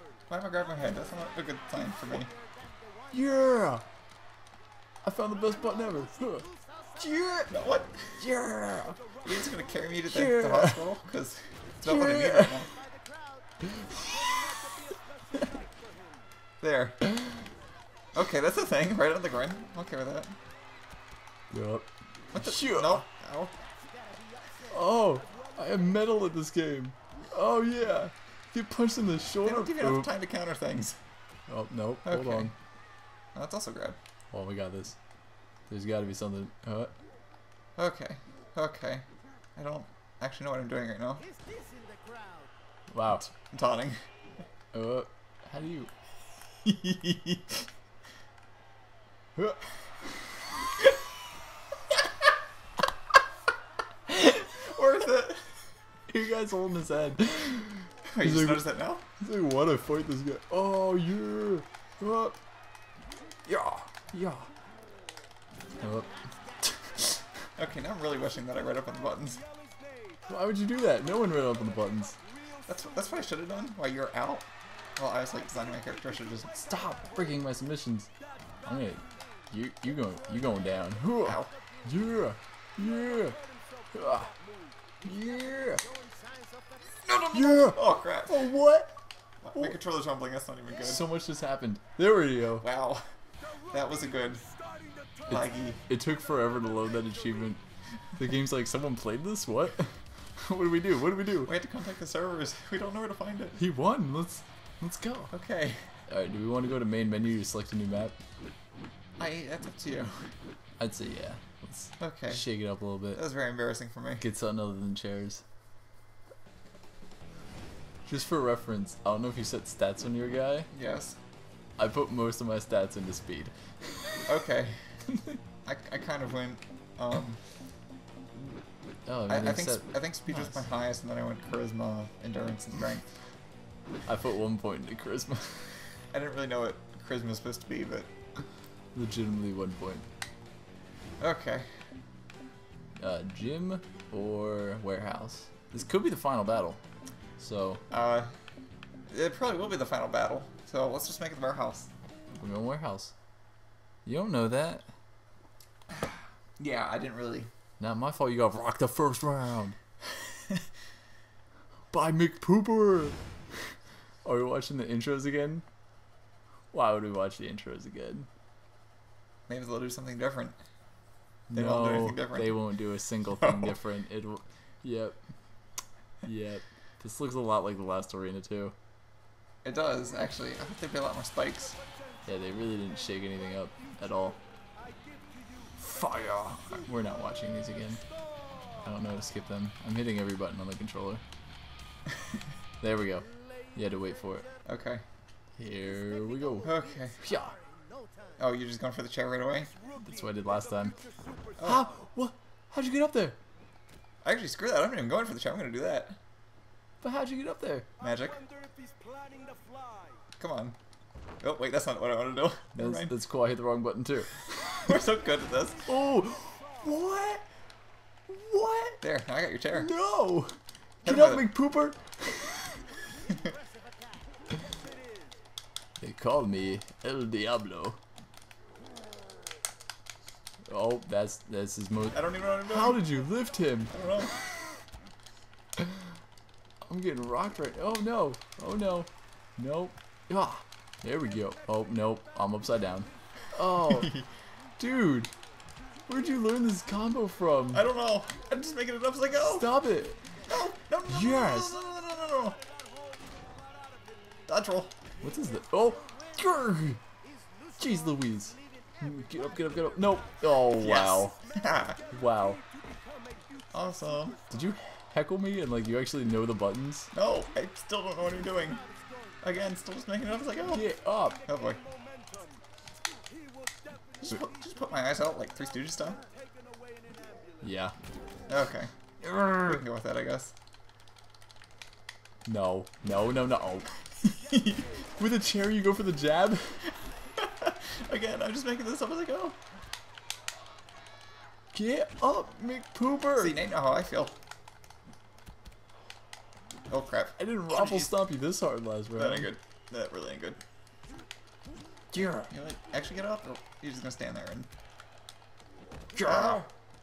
Why am I grabbing my head? That's not a good sign for me. Yeah! I found the best button ever. Yeah! No, what? Yeah! You're just gonna carry me to the, Yeah. the hospital? Because it's not what I need right now. There. Okay, that's a thing. Right on the ground. I'm okay with that. Yup. What the? Sure. No. Ow. Oh! I have metal at this game. Oh yeah! Get punched in the They shoulder. don't give you enough time to counter things. Oh, nope. Hold Okay. on. Oh, that's also grab. Oh, we got this. There's gotta be something. Uh, Okay. Okay. I don't actually know what I'm doing right now. wow. I'm taunting. Uh, how do you. Uh, Worth it. you guys holding his head. Wait, you He's just like- noticed that now? He's like, what? I fight this guy. Oh, yeah. Uh, yeah. Yeah. Uh, Okay, now I'm really wishing that I read up on the buttons. why would you do that? No one read up on the buttons. That's that's what I should have done while you're out. Well, I was like designing my character. I should just Stop breaking my submissions. I'm gonna. You you going you going down. Ow. Yeah. Yeah. Ah. Yeah. No, no, no. Yeah. Oh crap. Oh what? My oh. controller's rumbling. That's not even good. So much just happened. There we go. Wow. That was a good laggy. It took forever to load that achievement. The game's like, someone played this? What? what do we do? What do we do? We have to contact the servers. We don't know where to find it. He won. Let's let's go. Okay. All right. Do we want to go to main menu to select a new map? I that's up to you. I'd say yeah. Let's Okay. shake it up a little bit. That was very embarrassing for me. Get something other than chairs. Just for reference, I don't know if you set stats on your guy. Yes. I put most of my stats into speed. Okay. I, I kind of went. Um, Oh, I, I think set, I think speed was my highest, and then I went charisma, endurance, and strength. I put one point into charisma. I didn't really know what charisma was supposed to be, but Legitimately one point. Okay. uh, gym or warehouse. This could be the final battle. So Uh, it probably will be the final battle. So let's just make it the warehouse. we're going warehouse. You don't know that. Yeah, I didn't really. Not my fault. You got rocked the first round. By McPooper. Are we watching the intros again? Why would we watch the intros again? Maybe they'll do something different. They no, won't do anything different. they won't do a single thing No. different. It will. Yep. Yep. This looks a lot like the last arena too. It does actually. I hope there'd be a lot more spikes. Yeah, they really didn't shake anything up at all. Fire! We're not watching these again. I don't know how to skip them. I'm hitting every button on the controller. there we go. You had to wait for it. Okay. Here we go. Okay. Yeah. Oh, you're just going for the chair right away? That's what I did last time. Oh. How? What? How'd you get up there? Actually, screw that. I'm not even going for the chair. I'm gonna do that. But how'd you get up there? Magic. Come on. Oh, wait, that's not what I want to do. Never That's, that's cool. I hit the wrong button too. We're so good at this. Oh! What? What? There, I got your chair. No! Hit Get him up, with McPooper! they call me El Diablo. Oh, that's that's his most. I don't even know what I'm doing. How did you lift him? I don't know. I'm getting rocked right. Oh no! Oh no! Nope. Ah, there we go. Oh nope, I'm upside down. Oh, dude, where'd you learn this combo from? I don't know. I'm just making it up as I go. Stop it! No, no, no, no, Yes. no, no, no, no, no, no. Dodge roll. What is this? Oh, grr. Jeez Louise. Get up, get up, get up. Nope. Oh wow, Yes. wow. awesome. Did you heckle me and like you actually know the buttons? No, I still don't know what I'm doing. Again, still just making it up as I go. Get up. Oh boy. Just put, just put my eyes out like Three Stooges style. Yeah. Okay. We can go with that, I guess. No, no, no, no. Oh. With a chair, you go for the jab. Again, I'm just making this up as I go. Get up, McPooper. See, Nate know how I feel. Oh crap. I didn't Oh, ruffle jeez. stomp you this hard last round. That ain't good. That really ain't good. Yeah. You know what? Actually get up? Or you're just gonna stand there and... Yeah. Ah.